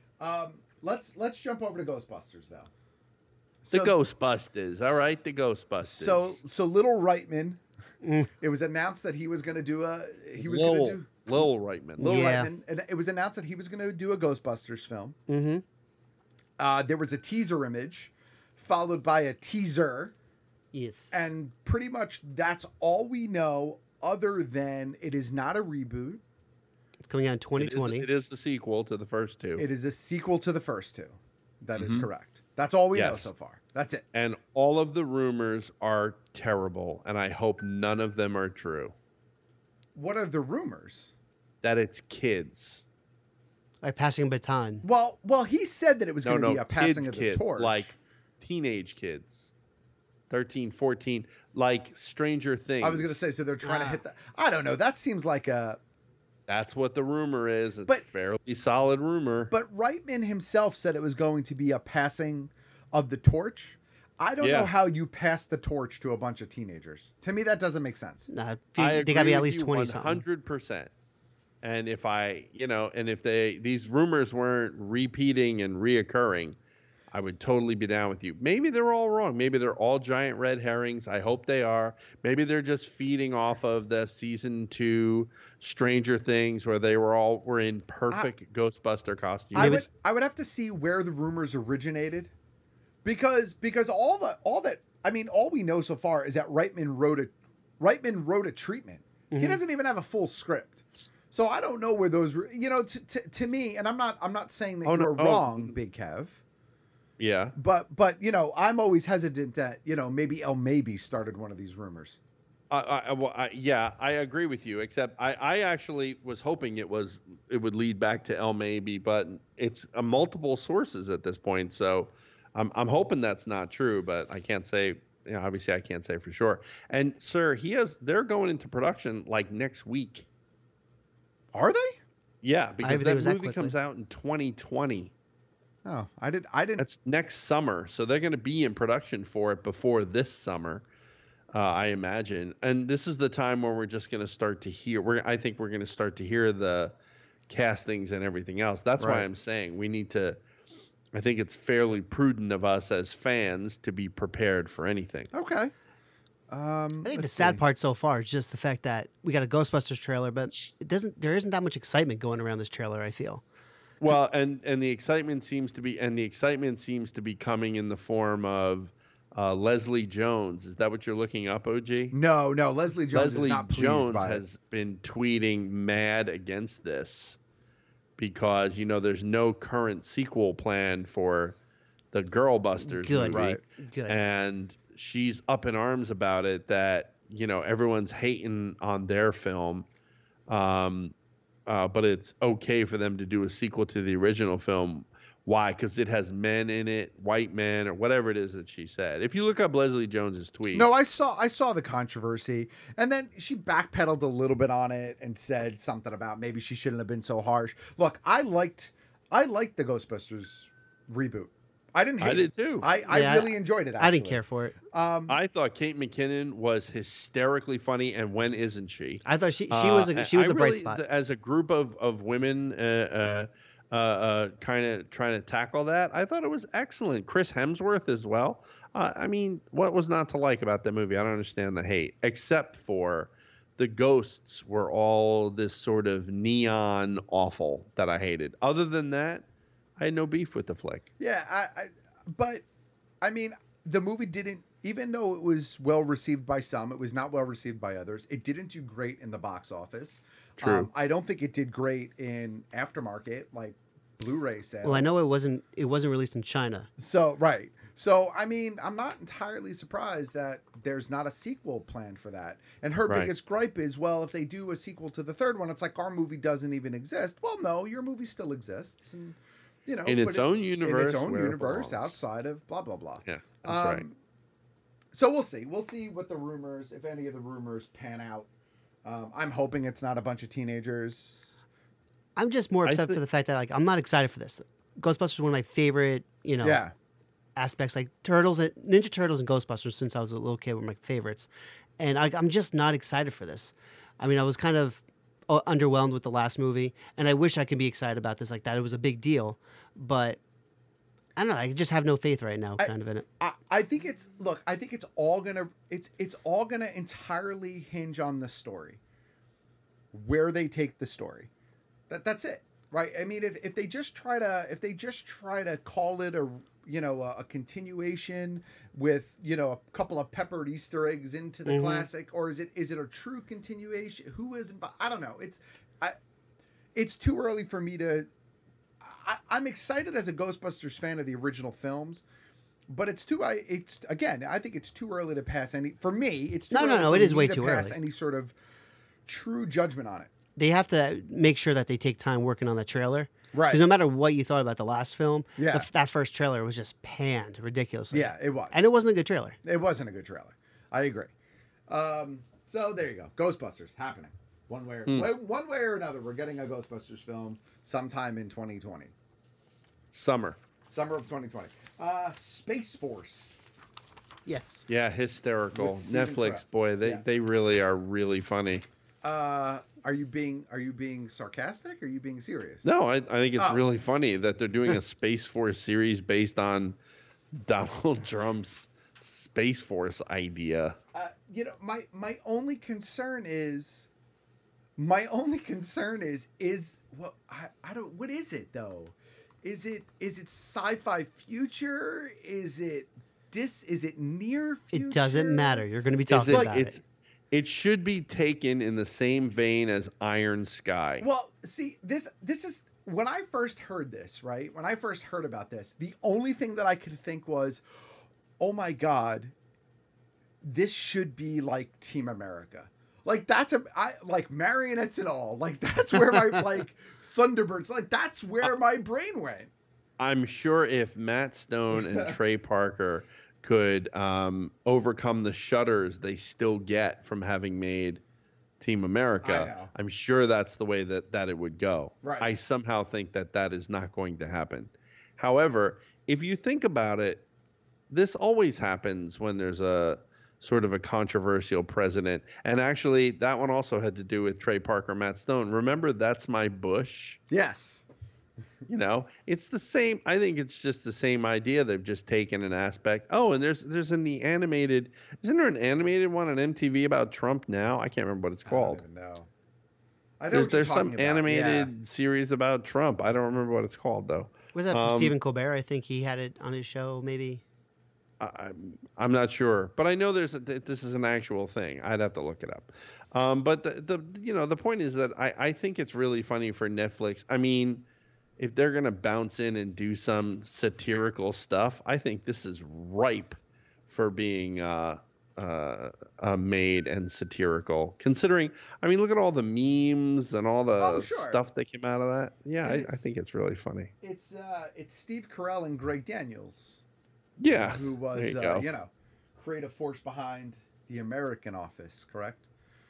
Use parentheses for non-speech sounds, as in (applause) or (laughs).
Um, let's let's jump over to Ghostbusters though. the Ghostbusters. All right, the Ghostbusters. So so little Reitman, it was announced that he was going to do a he was going Lowell, to do Lowell Reitman. Little Reitman, and it was announced that he was going to do a Ghostbusters film. Mm-hmm. Uh, there was a teaser image, followed by a teaser. Yes. And pretty much that's all we know, other than it is not a reboot. It's coming out in It is- 2020. It is the sequel to the first two. It is a sequel to the first two. That is Mhm. correct. That's all we know Yes. so far. That's it. And all of the rumors are terrible, and I hope none of them are true. What are the rumors? That it's kids. Like passing baton. Well, well, he said that it was no, going to no, be a passing kids, of the kids, torch. Like teenage kids. 13, 14, like Stranger Things. I was going to say, so they're trying to Ah. hit that. I don't know. That seems like a. That's what the rumor is. It's but, fairly solid rumor. But Reitman himself said it was going to be a passing of the torch. I don't Yeah. know how you pass the torch to a bunch of teenagers. To me, that doesn't make sense. Nah, I they gotta be agree at with least you 20 something. 100%. And if I, you know, and if they, these rumors weren't repeating and reoccurring, I would totally be down with you. Maybe they're all wrong. Maybe they're all giant red herrings. I hope they are. Maybe they're just feeding off of the season two Stranger Things where they were all were in perfect Ghostbuster costumes. I would I would have to see where the rumors originated, because because all the all that I mean all we know so far is that Reitman wrote a Reitman wrote a treatment. He Mm-hmm. Mhm. doesn't even have a full script, so I don't know where those re- you know to, to, to me. And I'm not I'm not saying that Oh, no. you're Oh. wrong, Big Kev. yeah. But but you know I'm always hesitant that you know maybe El maybe started one of these rumors. I, I, I- well, I, yeah, I agree with you. Except I, I actually was hoping it was it would lead back to El maybe, but it's uh, multiple sources at this point. So I'm I'm hoping that's not true, but I can't say. You know, obviously, I can't say for sure. And sir, he has they're going into production like next week. Are they? Yeah, because that didn't think it was that movie quickly. comes out in 2020. Oh, I did. I didn't. That's next summer, so they're going to be in production for it before this summer, uh, I imagine. And this is the time where we're just going to start to hear. We're, I think we're going to start to hear the castings and everything else. That's why Right. I'm saying we need to. I think it's fairly prudent of us as fans to be prepared for anything. Okay. Um, I think the let's sad see. part so far is just the fact that we got a Ghostbusters trailer, but it doesn't. There isn't that much excitement going around this trailer. I feel. Well, and and the excitement seems to be and the excitement seems to be coming in the form of uh, Leslie Jones. Is that what you're looking up, OG? No, no. Leslie Jones is not pleased Jones by it. has been tweeting mad against this because you know there's no current sequel plan for the Girl Busters Good. movie, Right. Good. and she's up in arms about it that you know everyone's hating on their film, um, uh, but it's okay for them to do a sequel to the original film. Why? Because it has men in it, white men, or whatever it is that she said. If you look up Leslie Jones's tweet, No, I saw I saw the controversy, and then she backpedaled a little bit on it and said something about maybe she shouldn't have been so harsh. Look, I liked I liked the Ghostbusters reboot. I didn't. Hate I did it. too. I, I really enjoyed it. Actually. for it. Um, I thought Kate McKinnon was hysterically funny, and when isn't she? I thought she- she was a- she was uh, I the bright really- spot. th- As a group of of women, uh, uh, uh, uh, kind of trying to tackle that, I thought it was excellent. Chris Hemsworth as well. Uh, I mean, what was not to like about that movie? I don't understand the hate, except for the ghosts were all this sort of neon awful that I hated. Other than that, I had no beef with the flick. Yeah, I, I but I mean the movie didn't even though it was well received by some, it was not well received by others. It didn't do great in the box office. Um, True. I don't think it did great in aftermarket like Blu-ray sales. Well, I know it wasn't. It wasn't released in China. So right. So I mean, I'm not entirely surprised that there's not a sequel planned for that. And her Right. biggest gripe is, well, if they do a sequel to the third one, it's like our movie doesn't even exist. Well, no, your movie still exists, and you know, In its but it- own in universe its own where it universe belongs. outside of blah blah blah. Yeah, Um, that's right. So we'll see. We'll see what the rumors, if any of the rumors pan out. Um, I'm hoping it's not a bunch of teenagers. I'm just more I upset thi- for the fact that like I'm not excited for this. Ghostbusters is one of my favorite, you know, Yeah. aspects. Like Turtles, and Ninja Turtles, and Ghostbusters since I was a little kid were my favorites, and I, I'm just not excited for this. I mean, I was kind of uh, underwhelmed with the last movie, and I wish I could be excited about this like that. It was a big deal, but I don't know. I just have no faith right now, kind of in it. I, I think it's look. I think it's all gonna it's it's all gonna entirely hinge on the story, where they take the story. That that's it, right? I mean, if, if they just try to if they just try to call it a you know a, a continuation with you know a couple of peppered Easter eggs into the Mhm. classic, or is it is it a true continuation? Who is inv- I don't know. It's I it's too early for me to. I, I'm excited as a Ghostbusters fan of the original films, but it's too. I it's again. I think it's too early to pass any. For me, it's too No, no, early no, for it is me way to too pass early. Any sort of true judgment on it. They have to make sure that they take time working on the trailer, Right. Because no matter what you thought about the last film, the Yeah. f- that first trailer was just panned ridiculously. Yeah, it was. and it wasn't a good trailer. It wasn't a good trailer. I agree. Um, so there you go. Ghostbusters happening one way, or, Hmm. one- one way or another. We're getting a Ghostbusters film sometime in 2020, Summer. summer of 2020. Uh, Space Force. Yes. Yeah, hysterical. With Steven Netflix, Crowder. boy, they, Yeah. they really are really funny. Uh, are you being are you being sarcastic? Or are you being serious? No, I, I think it's Oh. (laughs) really funny that they're doing a Space Force series based on Donald (laughs) Trump's Space Force idea. Uh, you know, my my only concern is, my only concern is is well, I, I don't. What is it though? Is it is it sci-fi future? Is it dis? Is it near future? It doesn't matter. You're going to be Is talking it- about it's- it. It should be taken in the same vein as Iron Sky. Well, see, this this is when I first heard this, right? When I first heard about this, the only thing that I could think was, "Oh my god, this should be like Team America." Like that's a I like marionettes and all. Like that's where (laughs) my like Thunderbirds, like that's where my brain went. I'm sure if Matt Stone and Trey Parker could um, overcome the shudders they still get from having made Team America, I'm sure that's the way that, that it would go. Right. I somehow think that that is not going to happen. However, if you think about it, this always happens when there's a sort of a controversial president. And actually, that one also had to do with Trey Parker, Matt Stone. Remember, that's my Bush. Yes. You know, it's the same. I think it's just the same idea. They've just taken an aspect. Oh, and there's there's in the animated. Isn't there an animated one on MTV about Trump now? I can't remember what it's called. No. I there's know what you're there's some talking about, animated series about Trump. I don't remember what it's called though. Was that from Um, Stephen Colbert? I think he had it on his show, maybe. I, I'm I'm not sure, but I know there's a, th- this is an actual thing. I'd have to look it up. Um, but the, the you know the point is that I I think it's really funny for Netflix. I mean, if they're gonna bounce in and do some satirical stuff, I think this is ripe for being uh, uh, uh, made and satirical. Considering, I mean, look at all the memes and all the Oh, sure. stuff that came out of that. Yeah, And I, I it's- think it's really funny. yeah. It's uh it's Steve Carell and Greg Daniels. Yeah, Who there was you uh, go. you know, creative force behind the American office, correct?